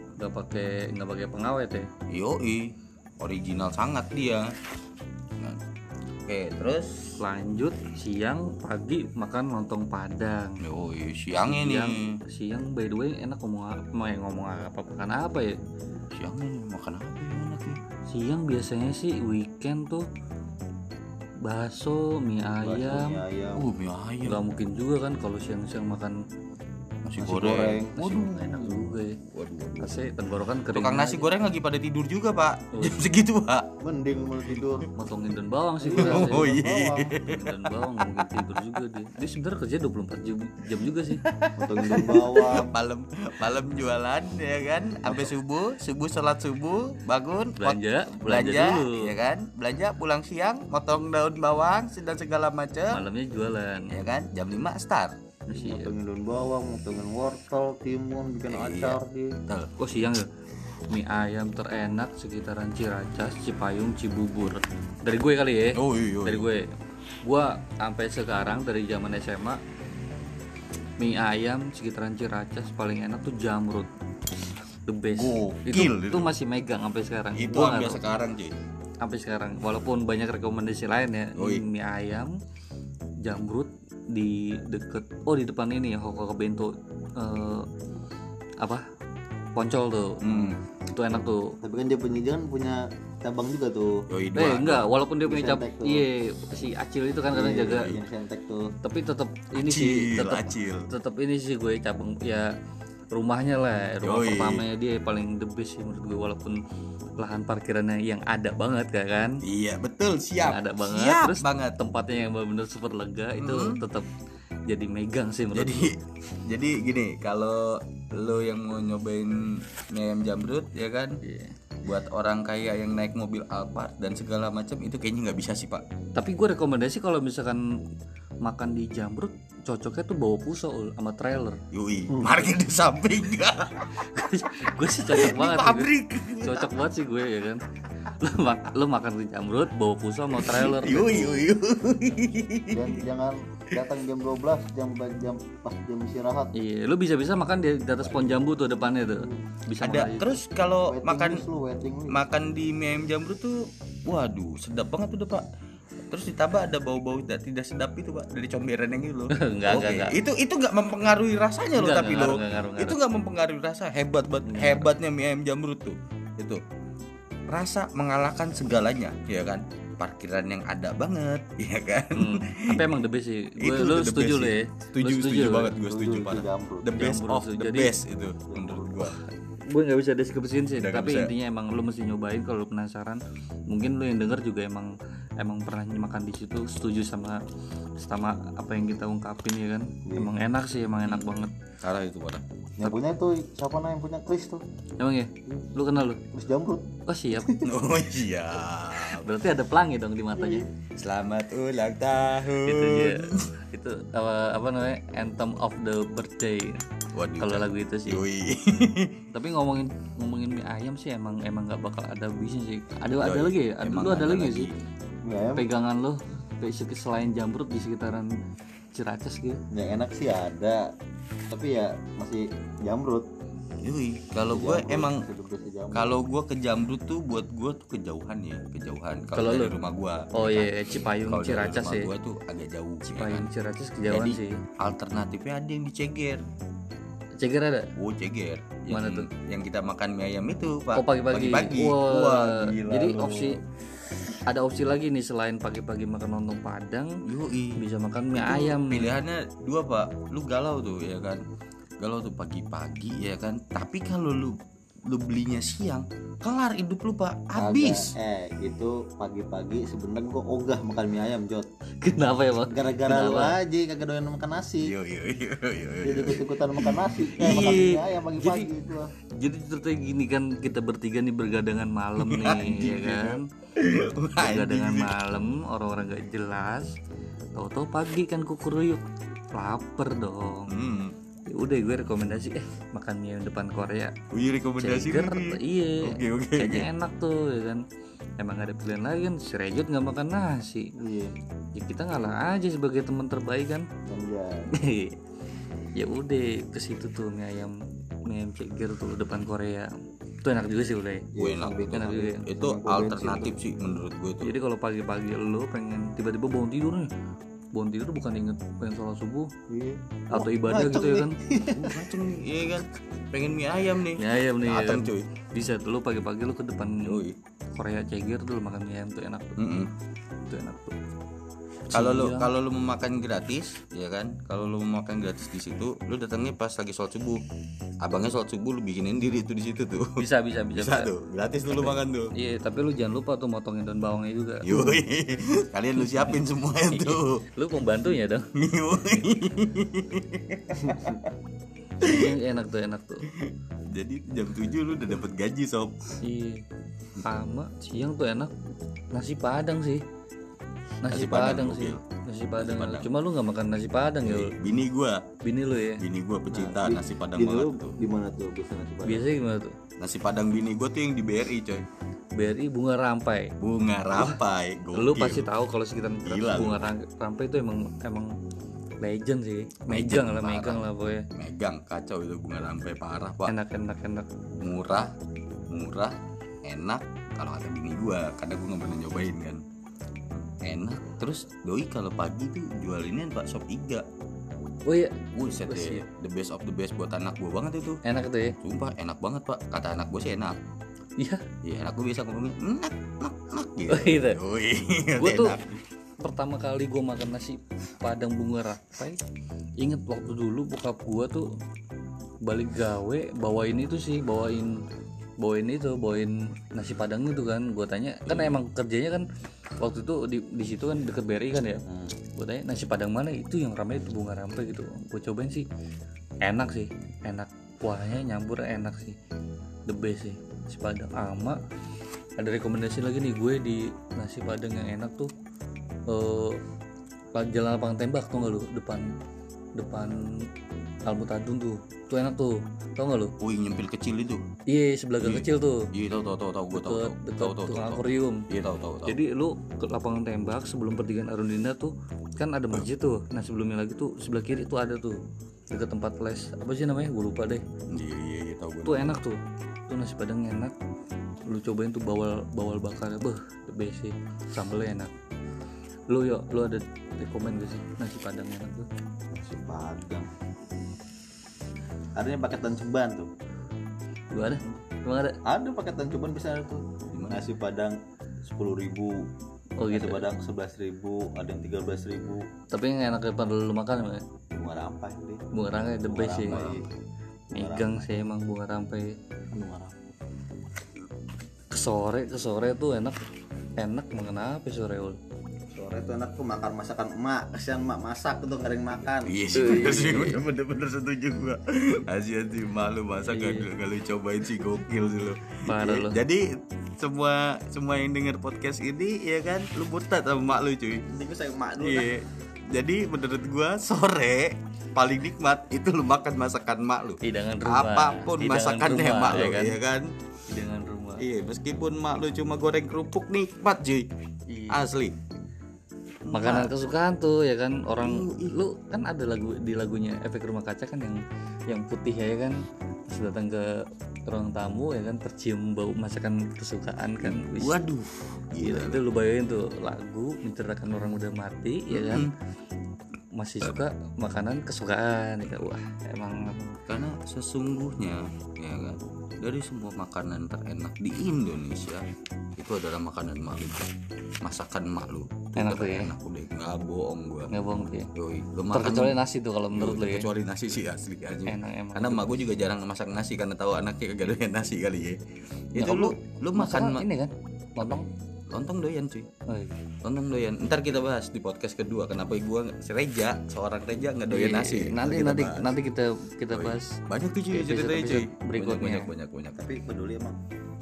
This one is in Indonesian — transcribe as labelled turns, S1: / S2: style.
S1: nggak pakai nggak pakai pengawet ya?
S2: Yoi original sangat dia Nah, Oke, terus
S1: lanjut siang pagi makan lontong padang
S2: Oh, iya, siangnya nih.
S1: siang siang by the way enak ngomong apa mau ngomong apa makan apa ya
S2: Siangnya nih makan apa yang enak nih?
S1: siang biasanya sih weekend tuh bakso mie
S3: Bakso,
S1: ayam
S3: mie ayam
S2: Uh, mie ayam.
S1: nggak mungkin juga kan kalau siang-siang makan
S2: Nasi,
S3: nasi
S2: goreng.
S3: goreng.
S1: waduh enak juga ya Kasih tenggorokan kering
S2: Tukang nasi
S1: aja.
S2: goreng lagi pada tidur juga, Pak.
S1: Oh.
S2: Jam segitu, Pak.
S3: mending mau tidur
S1: motongin daun bawang sih
S2: Oh,
S1: ya.
S2: iya.
S1: daun bawang nggak mungkin tidur juga dia dia sebenarnya kerja 24 jam, jam juga sih
S3: potongin daun bawang
S2: malam malam jualan ya kan sampai subuh subuh sholat subuh bangun
S1: belanja
S2: pot-
S1: belanja dulu
S2: ya kan belanja pulang siang motong daun bawang dan segala macam
S1: malamnya jualan
S2: ya kan jam 5 start
S1: Iya.
S3: potongin daun bawang potongin wortel timun bikin
S2: Iya.
S3: acar di
S2: Betul.
S1: Oh siang ya mie ayam terenak sekitaran Ciracas, Cipayung, Cibubur. Dari gue kali ya.
S2: oh iya
S1: Dari gue. Gua sampai sekarang dari zaman SMA mie ayam sekitaran Ciracas paling enak tuh jamrut. The best.
S2: Gokil
S1: itu,
S2: itu.
S1: itu masih megang sampai sekarang.
S2: itu
S1: Gua
S2: sampai sekarang cuy
S1: sampai sekarang. Walaupun banyak rekomendasi lain ya.
S2: Oh, iya.
S1: Mie ayam, jamrut di deket oh di depan ini ya Hoko Bento eh, apa? Poncol tuh.
S2: hmm.
S1: Itu enak tuh.
S3: tapi kan dia punya jangan punya cabang juga tuh
S2: Yoi,
S1: Eh enggak, walaupun dia punya
S3: tuh.
S1: iya si Acil itu kan kadang
S3: Iya,
S1: jaga,
S3: bikin sentek tuh
S1: tapi tetap ini sih, tetap
S2: acil
S1: tetap ini sih gue cabang ya rumahnya lah, rumah
S2: Yoi.
S1: pertamanya dia paling the best sih menurut gue walaupun lahan parkirannya yang ada banget ya kan,
S2: iya betul siap
S1: Yang ada banget,
S2: siap
S1: terus
S2: banget
S1: tempatnya yang benar-benar super lega itu
S2: Mhm.
S1: tetap jadi megang sih menurut
S2: jadi jadi gini kalau lo yang mau nyobain mie ayam jamrut ya kan
S1: gue.
S2: Buat orang kaya yang naik mobil Alphard dan segala macam itu kayaknya nggak bisa sih pak
S1: Tapi gue rekomendasi kalau misalkan makan di Jamrut cocoknya tuh bawa Ul, sama trailer.
S2: Yui, parkir di samping
S1: gue sih cocok
S2: di
S1: banget sih gue.
S2: pabrik
S1: cocok banget sih gue ya kan lu, mak lu makan di jamrut bawa pusau mau trailer
S2: Yui, yui, yui.
S3: dan jangan datang jam 12 jam jam pas jam istirahat.
S1: Iya lu bisa bisa makan di, di atas pohon jambu tuh depannya tuh. Bisa
S2: ada.
S1: makan.
S2: Terus kalau makan
S3: list lu list.
S2: makan di mie ayam jamrut tuh waduh sedap banget tuh pak. Terus ditambah ada bau-bau tidak tidak sedap itu pak dari comberan yang itu. Loh
S1: Enggak, enggak,
S2: Oke,
S1: enggak.
S2: itu itu nggak mempengaruhi rasanya loh tapi
S1: enggak
S2: itu nggak. mempengaruhi rasa. Hebat banget
S1: Enggak
S2: hebatnya mie ayam jamrut tuh itu. Rasa mengalahkan segalanya ya kan parkiran yang ada banget ya kan?
S1: Hmm, tapi emang the best sih. Gue
S2: Itu
S1: lu
S2: the
S1: setuju lo ya?
S2: Setuju
S1: Lu
S2: setuju
S1: ya?
S2: banget gue setuju parah
S3: jamrut
S2: the best of the
S1: Jadi-
S2: best itu menurut gua.
S1: Gue nggak bisa deskripsiin sih
S2: Udah
S1: tapi
S2: bisa.
S1: intinya emang lu mesti nyobain kalau lu penasaran. Mungkin lu yang denger juga emang emang pernah makan di situ setuju sama sama apa yang kita ungkapin ya kan?
S2: Iya.
S1: emang enak sih emang enak banget
S2: parah itu parah
S3: yang punya tuh siapa nah yang punya Chris tuh?
S1: Emang ya? Lu kenal lu?
S3: Chris jamrut
S1: oh siap.
S2: Oh iya.
S1: Berarti ada pelangi dong di matanya.
S2: Selamat ulang tahun.
S1: Itu dia. Itu apa, apa namanya? Anthem of the birthday. Kalau lagu itu sih.
S2: Yoi.
S1: tapi ngomongin ngomongin mie ayam sih emang emang nggak bakal ada habisnya sih. Ada ada lagi ya? Ada
S2: Emang
S1: lu ada,
S2: ada
S1: lagi,
S2: lagi.
S1: sih
S3: mie ayam.
S1: Pegangan lo basic selain jamrut di sekitaran Ciracas gitu.
S3: Yang enak sih ada. Tapi ya masih jamrut.
S2: Yoi, kalau gue emang kalau gue ke Jamrut tuh buat gue tuh kejauhan ya kejauhan.
S1: Kalau
S2: kalau dari
S1: lu?
S2: rumah gue
S1: oh iya Cipayung
S2: kalau dari
S1: Ciracas
S2: rumah
S1: ya
S2: gue tuh agak jauh ya
S1: Cipayung
S2: kan?
S1: Ciracas kejauhan
S2: Jadi,
S1: sih.
S2: alternatifnya ada yang di Ceger.
S1: Ceger ada?
S2: Oh Ceger. Yang,
S1: Mana tuh?
S2: yang kita makan mie ayam itu pak.
S1: Oh pagi-pagi.
S2: Pagi
S1: Wah,
S2: gila
S1: jadi opsi ada opsi lagi nih selain pagi-pagi makan lontong padang
S2: Yoi.
S1: bisa makan mie
S2: Itu
S1: ayam
S2: pilihannya dua pak. Lu galau tuh ya kan? Galau tuh pagi-pagi ya kan? Tapi kalau lu lu belinya siang kelar hidup lu pak. Habis.
S3: Eh itu pagi-pagi sebenarnya gua ogah makan mie ayam jod
S1: kenapa ya bang
S3: gara-gara lu aja kagak doyan makan nasi.
S2: Yo yo yo yo yo.
S3: jadi ikut-ikutan makan nasi. Eh, makan
S1: Iya.
S3: mie ayam pagi-pagi
S1: Jadi-
S3: itu
S1: jadi ceritanya gini kan kita bertiga nih bergadangan malam nih ya kan? Bergadangan malam orang-orang gak jelas. Tahu-tahu pagi kan kukuruyuk lapar dong.
S2: Hmm.
S1: Ya udah gue rekomendasi eh makan mie ayam depan Korea.
S2: Wih rekomendasi
S1: Ceger
S2: lu nih.
S1: iya.
S2: Oke oke.
S1: kayaknya enak tuh ya kan. Emang gak ada pilihan lain kan si Rejot nggak makan nasi.
S3: Iya.
S1: Ya kita ngalah aja sebagai teman terbaik kan.
S3: Dan ya
S1: udah ke situ tuh mie ayam mie ayam ceger tuh depan Korea. Itu enak juga sih udah ya.
S2: gue enak. itu
S1: enak juga ya.
S2: itu alternatif sih menurut gue tuh.
S1: Jadi kalau pagi-pagi lu pengen tiba-tiba bangun tidur nih bangun tidur bukan inget pengen sholat subuh
S3: Iya.
S1: atau ibadah gitu ya kan
S2: macem nih iya kan pengen mie ayam nih
S1: mie ayam nih ya
S2: datang
S1: kan?
S2: cuy
S1: bisa tuh lu pagi-pagi lu ke depan
S2: Yoi.
S1: Korea Ceger tuh lu makan mie ayam tuh enak tuh
S2: Mm-mm.
S1: itu enak tuh
S2: kalau lu kalau lu mau makan gratis ya kan? Kalau lu mau makan gratis di situ lu datangnya pas lagi sholat subuh. Abangnya sholat subuh lu bikinin diri itu di situ tuh.
S1: Bisa bisa bisa,
S2: bisa tuh. Gratis tuh lu makan tuh.
S1: iya tapi lu jangan lupa tuh motongin daun bawangnya juga.
S2: Yoi, kalian lu siapin semuanya tuh.
S1: lu pembantunya dong. Iya, enak tuh enak tuh.
S2: Jadi jam 7 lu udah dapat gaji sob.
S1: iya. Sama siang tuh enak. Nasi padang sih nasi,
S2: Nasi Padang,
S1: padang, sih nasi padang.
S2: Padang.
S1: cuma lu nggak makan nasi padang ya?
S2: Bini gua,
S1: bini lu ya
S2: bini gua pecinta nasi padang banget tuh.
S3: di mana tuh bisa nasi padang?
S1: biasanya gimana tuh
S2: Nasi padang bini gua tuh yang di BRI coy.
S1: BRI bunga rampai
S2: Bunga rampai. Gokil.
S1: lu pasti tahu kalau sekitar
S2: Gila lu.
S1: bunga Ram- rampai itu emang emang legend sih megang lah megang lah pokoknya
S2: megang kacau itu bunga rampai parah pak.
S1: enak enak enak
S2: Murah, murah, enak. Kalau kata bini gua, karena gua nggak pernah nyobain kan. Enak. Terus doi kalau pagi tuh jualinnya pak shop iga.
S1: oh iya
S2: Buset deh, the best of the best buat anak gua banget itu.
S1: enak tuh ya
S2: Sumpah enak banget pak, kata anak gue sih enak
S1: iya
S2: Iya anak gue biasa ngomongin enak, enak, enak gitu
S1: oh gitu
S2: Yoi,
S1: gue tuh
S2: enak.
S1: pertama kali gue makan nasi padang bunga rampai inget waktu dulu bokap gue tuh balik gawe bawain itu sih bawain bawain itu bawain nasi padang itu kan. Gue tanya kan emang kerjanya kan waktu itu di, di situ kan deket BRI kan ya. Gue tanya nasi padang mana? Itu yang ramai itu bunga rampai gitu. Gue cobain sih enak sih enak. Kuahnya nyambur enak sih the best sih nasi padang. Ama ada rekomendasi lagi nih gue di nasi padang yang enak tuh eh pa- jalan lapangan tembak tuh nggak lu? Depan depan Almutadun tuh. Tuh enak tuh. Tau nggak lu?
S2: Wih nyempil kecil itu?
S1: Iya sebelah gang
S2: Iya.
S1: kecil tuh.
S2: Iya tau tau tau tau gue tau tau tau tau
S1: tukang
S2: tau
S1: akuarium.
S2: Iya tau tau tau
S1: jadi lu ke lapangan tembak sebelum pertigaan Arundina tuh kan ada masjid tuh. Nah sebelumnya lagi tuh sebelah kiri tuh ada tuh. Dekat tempat les. Apa sih namanya? Gue lupa deh.
S2: Iya iya iya tau gue
S1: tuh enak tuh. Tuh nasi padang enak. Lu cobain tuh bawal bawal bakar beh the best sih. Sambelnya enak. Lu yuk lu ada rekomend gak sih? Nasi padang enak tuh.
S3: Nasi padang. Adanya paketan ceban tuh.
S1: gua ada emang ada
S3: Ada paketan ceban bisa tuh. Nasi padang sepuluh ribu.
S1: oh
S3: Nasi
S1: gitu
S3: padang sebelas ribu. Ada yang tiga belas ribu.
S1: tapi yang enak daripada lu makan emang ya?
S3: Bunga rampai deh.
S1: bunga rampai the best sih megang sih emang bunga rampai
S3: Bunga rampai.
S1: ke sore ke sore tuh enak enak mengenapa sore ul
S3: Sore tuh enak tuh makan masakan emak. Kasihan emak masak tuh nggak ada yang makan.
S2: Iya sih bener sih bener bener, bener setuju gua Kasian sih malu masa gak, gak lu cobain sih gokil sih lu
S1: Parah
S2: Ya,
S1: lu.
S2: Jadi semua semua yang denger podcast ini ya kan lu murtad sama mak lu cuy
S3: Ini gue sayang emak dulu.
S2: Iya. Jadi menurut gua sore paling nikmat itu lu makan masakan mak lu.
S1: hidangan rumah
S2: Apa pun
S1: Hidangan
S2: masakannya
S1: rumah,
S2: mak lu,
S1: ya kan
S2: ya kan?
S1: hidangan rumah
S2: Iya, meskipun mak lu cuma goreng kerupuk nikmat, cuy.
S1: Iya.
S2: Asli.
S1: Makanan kesukaan tuh ya kan? Orang lu kan ada lagu di lagunya efek rumah kaca kan yang yang putih ya kan? Terus datang ke ruang tamu ya kan? Tercium bau masakan kesukaan kan? Wis,
S2: Waduh.
S1: gila
S2: Gila.
S1: itu lu. bayangin tuh lagu menceritakan orang udah mati ya kan? Masih suka makanan kesukaan ya kan? wah emang
S2: Karena sesungguhnya ya kan dari semua makanan terenak di Indonesia itu adalah makanan mak lu. Masakan mak lu. Itu
S1: Enak tuh ya?
S2: Enak udah nggak bohong gua.
S1: nggak bohong tuh ya
S2: Yoi,
S1: terkecuali nasi tuh kalau menurut lu ya
S2: kecuali nasi sih asli aja.
S1: enak emang
S2: Karena emak gue juga jarang masak nasi karena tahu anaknya kagak doyan nasi kali ya. Itu
S1: kalau
S2: lu lu makan
S1: ini kan lontong
S2: lontong doyan cuy.
S1: oh, iya.
S2: Lontong doyan. Ntar kita bahas di podcast kedua kenapa gue si Reja, seorang Reja nggak doyan
S1: Iya,
S2: nasi.
S1: nanti
S2: kita
S1: nanti
S2: bahas.
S1: nanti kita kita bahas
S2: banyak tuh cuy ceritanya cuy.
S1: berikutnya.
S2: Banyak banyak banyak.
S3: Tapi peduli emang.